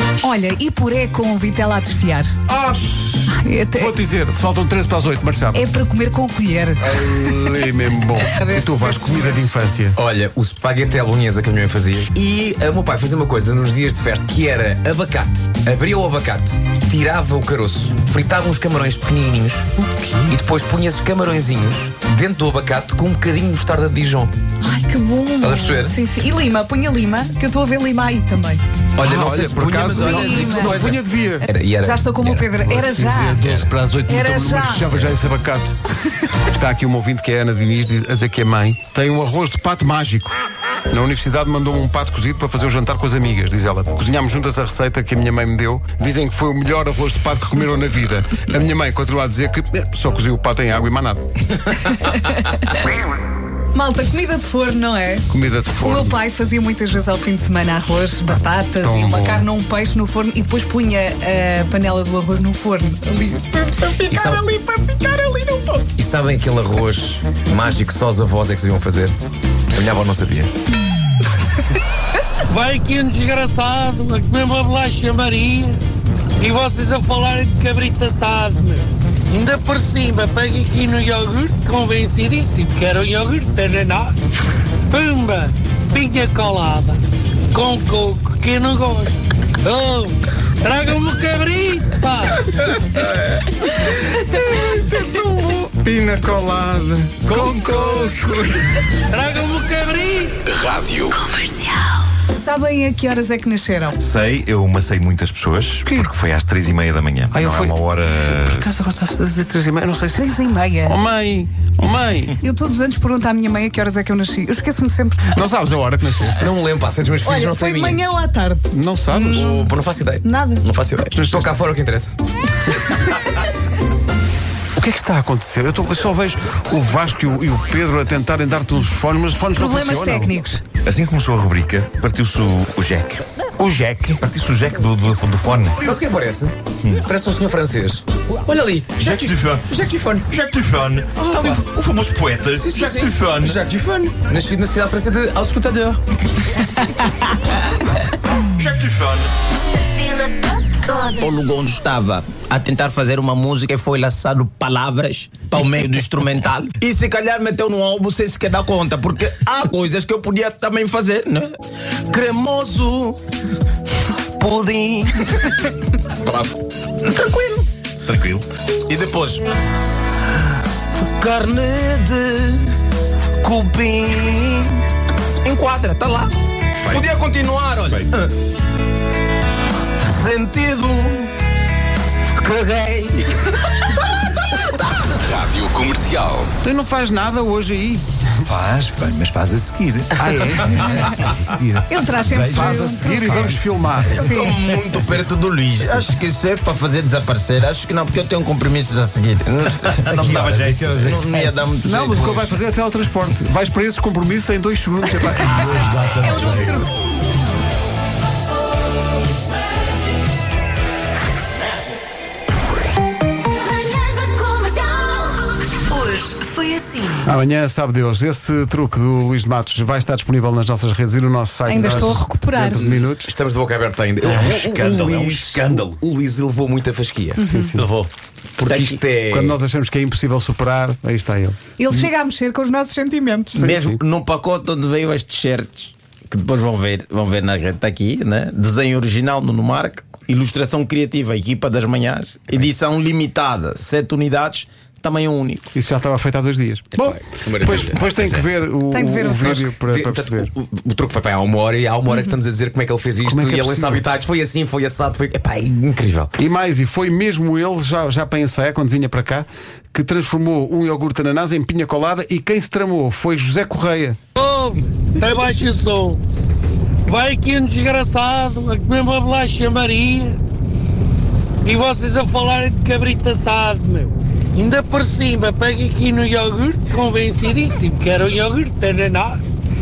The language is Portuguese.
Olha, e puré com vitela a desfiar. Ah, É, até- vou dizer, faltam 13 para as 8, Marcelo. é para comer com colher. É mesmo bom. E tu vais comida de infância. Olha, o espaguete à bolonhesa que a minha mãe fazia. E ah, o meu pai fazia uma coisa nos dias de festa que era abacate. Abria o abacate, tirava o caroço, fritava uns camarões pequenininhos e depois punha esses camarõezinhos dentro do abacate com um bocadinho de mostarda de Dijon. Ai, que bom. Estás a perceber? Sim, sim. E lima, punha lima, que eu estou a ver lima aí também. Olha, Ah, não sei olha, se por punha, acaso, mas olha, olha, digo-te uma não, coisa. punha, devia. Era- e era- Já estou como o era. Pedro. Era já. 12 para as 8 Era já. fechava já esse abacate. Está aqui um ouvinte que é a Ana Diniz diz- a dizer que a mãe tem um arroz de pato mágico. Na universidade mandou-me um pato cozido para fazer o jantar com as amigas, diz ela. Cozinhámos juntas a receita que a minha mãe me deu. Dizem que foi o melhor arroz de pato que comeram na vida. A minha mãe continua a dizer que eh, só coziu o pato em água e mais nada. Malta, comida de forno, não é? Comida de O meu forno. pai fazia muitas vezes ao fim de semana arroz, batatas tão e uma bom. carne ou um peixe no forno e depois punha a panela do arroz no forno. Ali. Para para ficar sabe- ali, para ficar ali num ponto. E sabem aquele arroz mágico que só os avós é que sabiam fazer? A minha avó não sabia. Vai aqui um desgraçado a comer uma bolacha Maria e vocês a falarem de cabrito assado, meu. Ainda por cima, pega aqui no iogurte, convencidíssimo que era um iogurte de ananá. Pumba, pinha colada, com coco, que eu não gosto. Oh, tragam-me o cabrito, pá! Pina colada. Com coco. Tragam-me o cabrito! Sabem a que horas é que nasceram? Sei, eu macei muitas pessoas porque foi às três e meia da manhã. Ah, eu não fui- é uma hora. Caso agora estás a dizer 3 e meia, não sei se... Três e meia. Oh mãe, oh mãe. Eu todos os anos pergunto à minha mãe a que horas é que eu nasci. Eu esqueço-me sempre. Não sabes a hora que nasceste? Não me lembro, pá, sei dos meus filhos, Olha, não sei foi a minha. manhã ou à tarde? Não sabes? Oh, pô, não faço ideia. Nada. Não faço ideia. Estou cá fora o que interessa. O que é que está a acontecer? Eu, tô- eu só vejo o Vasco e o, e o Pedro a tentarem dar-te uns fones, mas os fones não Problemas funcionam. técnicos. Assim que começou a rubrica, partiu-se o, o Jack. O Jack. Partiu-se o Jack do, do, do fone. Sabe o que é que parece? Parece um senhor francês. Olha ali. Jacques Dufon. Jacques Dufon. Jack Dufone. Está ali o, o famoso poeta. Sim, sim, Jack sim. Dufone. Jacques Dufon. Nascido na cidade francesa de Auscultador. Jack Dufone. Paulo Gondo estava a tentar fazer uma música e foi lançado palavras para o meio do instrumental. E se calhar meteu no álbum sem sequer dar conta, porque há coisas que eu podia também fazer, né? Cremoso, pudim. Bravo. Tranquilo. Tranquilo. E depois. Carne de cupim. Enquadra, tá lá. Podia continuar, olha. Feito. Ah. Sentido. Caguei. Tu não faz nada hoje aí. Faz, bem, mas faz a seguir. Ah, é? Faz a seguir. Ele traz sempre Faz a junto. seguir e vamos filmar. Estou muito perto do Luís. Acho que isso é para fazer desaparecer. Acho que não, porque eu tenho compromissos a seguir. Não sei. Não me dava jeito. Não me ia dar muito Não, jeito mas o que ele hoje. vai fazer é teletransporte. Vais para esses compromissos em dois segundos. é pá. Manhãs da Comercial. Hoje foi assim. Amanhã, sabe Deus, esse truque do Luís de Matos vai estar disponível nas nossas redes e no nosso site. Ainda nós- estou a recuperar. Dentro de minutos. Estamos de boca aberta ainda. É um escândalo, é um escândalo. O Luís elevou muito a fasquia. Sim, sim. Levou. Porque isto é. Quando nós achamos que é impossível superar, aí está ele. Ele chega a mexer com os nossos sentimentos. Mesmo sim. no pacote onde veio as t-shirts, que depois vão ver, vão ver na rede, está aqui, né? Desenho original no Numark, ilustração criativa, equipa das manhãs, edição limitada, 7 unidades, tamanho único. Isso já estava feito há dois dias. Bom, que maravilha. depois, depois tem Pois é. que ver o, Tem de ver o o truque. vídeo para, Te- para portanto, perceber. O, o- o truque foi para aí há uma hora e há uma hora que estamos a dizer como é que ele fez isto Como é que é e ele lança possível? habitats. Foi assim, foi assado, foi. Epá, é incrível. E mais, e foi mesmo ele, já, já para ensaiar, quando vinha para cá, que transformou um iogurte ananás em pinha colada e quem se tramou foi José Correia. Ouve, é baixo o som. Vai aqui um desgraçado a comer uma bolacha Maria e vocês a falarem de cabrito assado, meu. Ainda por cima, pego aqui no iogurte, convencidíssimo que era um iogurte de ananás.